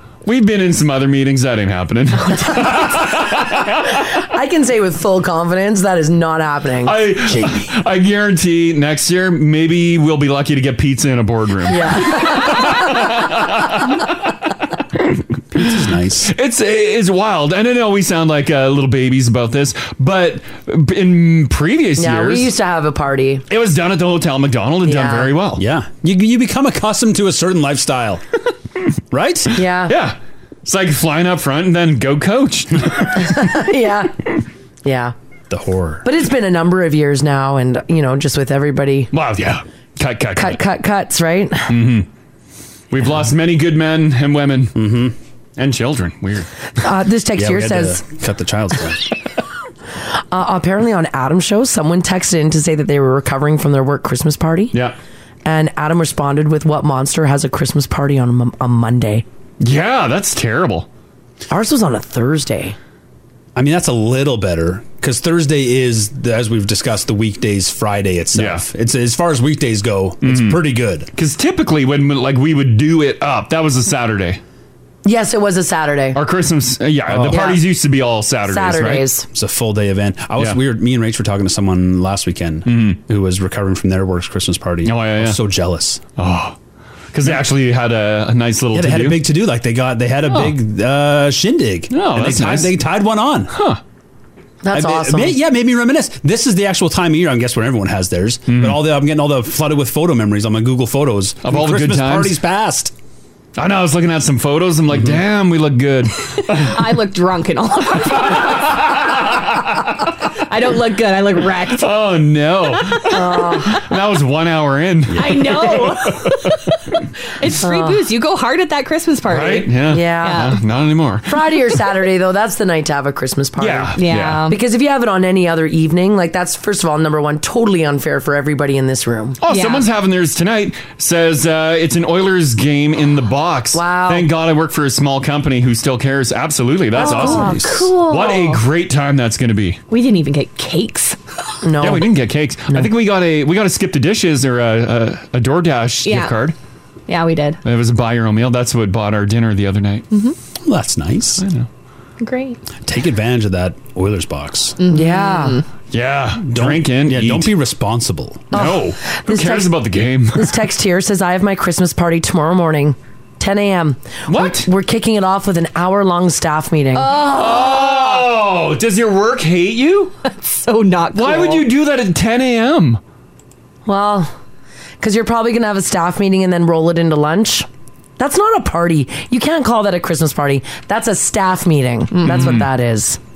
We've been in some other meetings. That ain't happening. I can say with full confidence that is not happening. I, I guarantee next year, maybe we'll be lucky to get pizza in a boardroom. It's nice. It's it's wild, and I know we sound like uh, little babies about this, but in previous yeah, years, we used to have a party. it was done at the hotel McDonald and Yeah. done very well. Yeah. You, you become accustomed to a certain lifestyle, right? Yeah. yeah. It's like flying up front and then go coach. yeah. Yeah. The horror. But it's been a number of years now, and, you know, just with everybody wow, yeah. Cut, cut, cut, cut. cut, cuts, right? We've lost many good men and women. Mm-hmm. And children. Weird. Uh, this text Yeah, we here had says. to cut the child's play. Uh, apparently, on Adam's show, someone texted in to say that they were recovering from their work Christmas party. Yeah. And Adam responded with, What monster has a Christmas party on a, mon- a Monday? Yeah, that's terrible. Ours was on a Thursday. I mean, that's a little better because Thursday is, as we've discussed, the weekdays Friday itself. Yeah. Mm-hmm. It's as far as weekdays go, it's pretty good. Because typically when like we would do it up, that was a Saturday. Yes, it was a Saturday. Our Christmas, uh, yeah, the Yeah. parties used to be all Saturdays, right? Saturdays. It's a full day event. I was Yeah. Mm-hmm. we were me and Rach were talking to someone last weekend who was recovering from their work's Christmas party. Oh, yeah, I was yeah. so jealous. Because they actually had a, a nice little Yeah, they to had do. a big to do. Like they got they had a big uh, shindig. Oh, and they that's tied nice. they tied one on. That's I- it- awesome. ma- yeah, made me reminisce. This is the actual time of year. I guess when everyone has theirs, but all the I'm getting all the flooded with photo memories on my Google Photos Mm-hmm. Of all the good Christmas times? parties past. I know. I was looking at some photos. I'm like, damn, we look good. I look drunk in all of our photos. I don't look good. I look wrecked. oh no, that was one hour in, I know. it's free booze. You go hard at that Christmas party. right? Yeah, Yeah. Uh, not anymore. Friday or Saturday though, that's the night to have a Christmas party. Yeah. Yeah. Because if you have it on any other evening, like that's first of all number one, totally unfair for everybody in this room. Oh, Yeah. someone's having theirs tonight. Says uh, it's an Oilers game in the box. Wow. Thank God I work for a small company who still cares. Absolutely. That's Oh, awesome. cool. What a great time that's going to be. We didn't even get cakes. No, Yeah, Oh. we didn't get cakes. I think we got a we got a skip the dishes or a a, a DoorDash Yeah. gift card. Yeah, we did. It was a buy your own meal. That's what bought our dinner the other night. Mm-hmm. Well, that's nice. Great. Mm-hmm. Take advantage of that Oilers box. yeah. Yeah, drink in. Yeah, eat. don't be responsible. No, who This cares text- about the game? This text here says, I have my Christmas party tomorrow morning, 10 a.m. What? We're kicking it off with an hour long staff meeting. Oh, does your work hate you? So not cool. Why would you do that at 10 a.m.? well, because you're probably going to have a staff meeting and then roll it into lunch. That's not a party. You can't call that a Christmas party. That's a staff meeting. That's Mm-hmm. what that is.